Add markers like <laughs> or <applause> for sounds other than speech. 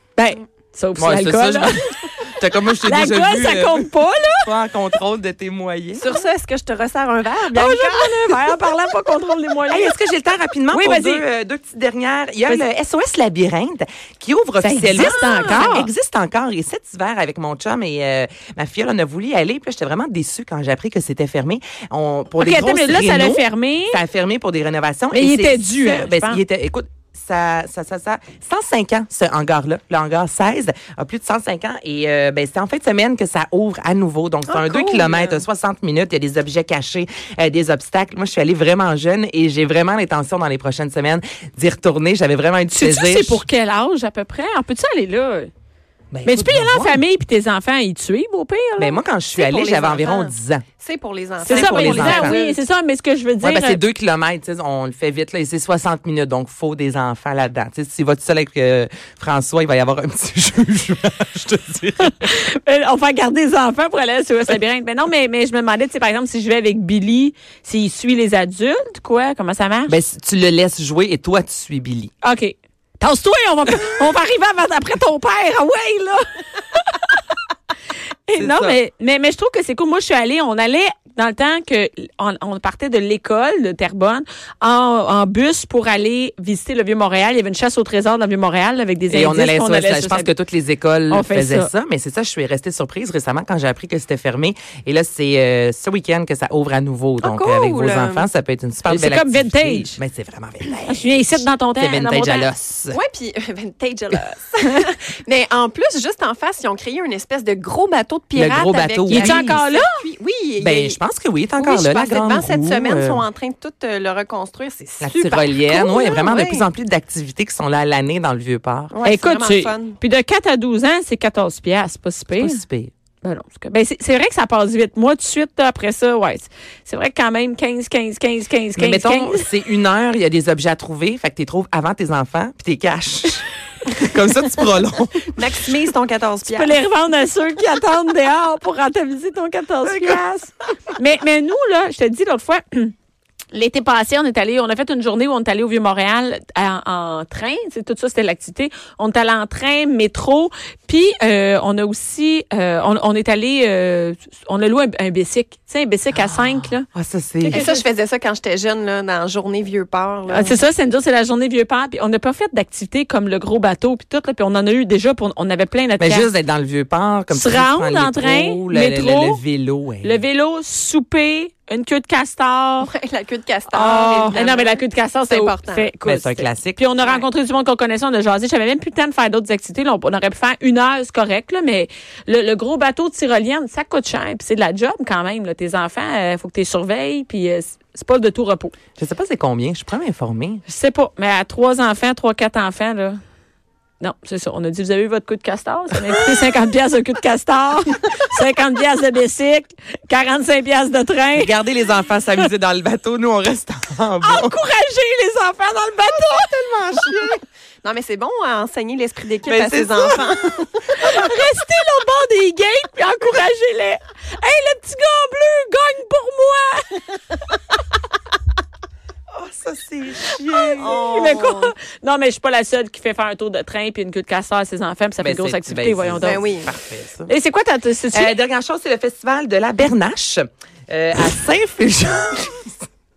Ben, sauf si Ouais, c'est ça, l'alcool. <laughs> là. je- T'as comme moi, je t'ai déjà L'alcool, vu. ça euh, compte pas, là. Pas en contrôle de tes moyens. Sur ça, est-ce que je te resserre un verre? Ah, Bianca? je vais prendre un verre en parlant pas contrôle des moyens. Hey, Est-ce que j'ai le temps rapidement Oui, pour vas-y. deux, euh, deux petites dernières? Il y a Vas-y. le SOS Labyrinthe qui ouvre Ça officiellement. existe encore? Ça existe encore. Et cet hiver, avec mon chum et euh, ma fille, on a voulu y aller. Puis là, j'étais vraiment déçue quand j'ai appris que c'était fermé. On, pour OK, des attends, grosses mais là, ça l'a rénos, fermé. Ça a fermé pour des rénovations. Mais Et il c'est était dû, ça- hein, ben, je pense. il était, écoute, ça, ça, ça, ça, 105 ans, ce hangar-là, le hangar 16, a plus de 105 ans. Et euh, ben, c'est en fin de semaine que ça ouvre à nouveau. Donc, c'est Ah, un 2 cool. km, 60 minutes. Il y a des objets cachés, euh, des obstacles. Moi, je suis allée vraiment jeune et j'ai vraiment l'intention dans les prochaines semaines d'y retourner. J'avais vraiment eu du Tu sais, plaisir. c'est pour quel âge à peu près? On peut-tu aller là? Ben, Mais tu écoute, peux y aller en moi, famille puis tes enfants y tuer, au pire. là. Ben, moi, quand je suis C'est pour allée, les j'avais enfants. environ 10 ans. <laughs> C'est pour les enfants. c'est ça, pour mais les les enfants. enfants, oui, c'est ça. Mais ce que je veux dire. Ouais, ben, euh, c'est deux kilomètres, tu sais, on le fait vite, là, et c'est 60 minutes, donc faut des enfants là-dedans. Tu sais, si tu vas tout seul avec euh, François, il va y avoir un <laughs> petit jugement, je te dis. euh, on va garder les enfants pour aller sur le labyrinthe. Mais non, mais, mais je me demandais, tu sais, par exemple, si je vais avec Billy, s'il suit les adultes, quoi, comment ça marche? Ben, si tu le laisses jouer et toi, tu suis Billy. OK. Tasse-toi, on va, on va arriver avant, après ton père. Ah ouais, là! Et <laughs> C'est non, ça. mais, mais, mais je trouve que c'est cool. Moi, je suis allée, on allait dans le temps que on, on partait de l'école de Terrebonne en, en bus pour aller visiter le Vieux-Montréal. Il y avait une chasse au trésor dans le Vieux-Montréal avec des Et on indices allait qu'on sur allait Je sur pense cette- que toutes les écoles On fait faisaient ça. ça. mais c'est ça, je suis restée surprise récemment quand j'ai appris que c'était fermé. Et là, c'est euh, ce week-end que ça ouvre à nouveau. Ah, Donc, cool! avec vos enfants, ça peut être une super C'est belle comme activité. vintage. Mais c'est vraiment vintage. Ah, je viens ici dans ton temps. C'est dans mon vintage à temps. l'os. Ouais, puis euh, vintage jealous. <laughs> Mais en plus, juste en face, ils ont créé une espèce de gros bateau de pirates. gros avec bateau, des Il est-tu encore là? circuits. Oui, il- Ben, je pense que oui, t'es encore oui, là, la je passais grande devant cette roue, semaine, euh, ils sont en train de tout euh, le reconstruire. C'est La super tyrolienne, cool, ouais, il y a là, vraiment ouais. de plus en plus d'activités qui sont là à l'année dans le vieux port. Ouais, c'est Écoute, vraiment c'est- fun. puis de 4 à 12 ans, c'est 14 piastres, pas si pire. Pas si pire. Ben non, c'est que- ben, c'est c'est vrai que ça passe vite. Moi, tout de suite, là, après ça, ouais. c'est- C'est vrai que quand même, 15, 15, 15, 15, 15, Mais mettons, 15. c'est une heure, il y a des objets à trouver, fait que t'es trouves avant tes enfants, puis t'es caches. Comme ça, tu prolonges. Maximise ton 14 Tu peux piastres. les revendre à ceux qui attendent dehors pour rentabiliser ton 14 piastres. mais, mais nous, là, je te dis l'autre fois, <clears throat> l'été passé, on est allé, on a fait une journée où on est allé au Vieux-Montréal en, en train. C'est tout ça, c'était l'activité. On est allé en train, métro, Puis euh, on a aussi, euh, on, on est allé, euh, on a loué un, un bicycle, tu sais, un bicycle à 5, là. Ah, ça, c'est. Et ça, je faisais ça quand j'étais jeune, là, dans Journée Vieux Port. là. Ah, c'est ça, Sandra, c'est la journée vieux père. Puis on n'a pas fait d'activités comme le gros bateau puis tout. Là, puis on en a eu déjà. Puis on- on avait plein Mais d'activités. juste d'être dans le vieux port, comme Se tu dis, rendre prendre en train, le, le- le- métro, le vélo. hein. Le vélo, souper, une queue de castor. Ouais, la queue de castor. Ah, évidemment. non, mais la queue de castor, c'est C'est au- important. écoute, Mais Ben, c'est un classique. Puis on a rencontré du monde qu'on connaissait, on a jasé. J'avais même plus le temps de faire d'autres activités. là. on, on aurait pu faire une heure, c'est correct, là, mais le, le gros bateau tyrolienne, ça coûte cher. Puis c'est de la job quand même. Là. Tes enfants, il faut que tu les surveilles. Puis euh, c'est- c'est pas de tout repos. Je sais pas c'est combien, je pourrais m'informer. Je sais pas, mais à trois enfants, trois, quatre enfants, là. Non, c'est ça. On a dit, vous avez eu votre coup de castor? Ça m'a coûté 50 piastres de coup de castor, <laughs> 50 piastres de bicycle, 45 piastres de train. Regardez les enfants s'amuser dans le bateau, nous on reste en bas. Encouragez les enfants dans le bateau! Non, mais c'est bon à enseigner l'esprit d'équipe Ben, Mais à c'est ses ça. enfants. Restez là au bord des gates puis encouragez-les. Hey, le petit gars en bleu, gagne pour moi! ça c'est chiant. Mais quoi? Non, mais je suis pas la seule qui fait faire un tour de train puis une queue de castor à ses enfants Ben, puis ça fait une grosse activité, voyons donc. Ben oui. Parfait, ça. Et c'est quoi ta. c'est- tu- Euh, dernière chose, c'est le festival de la Bernache euh, à Saint-Fulgence.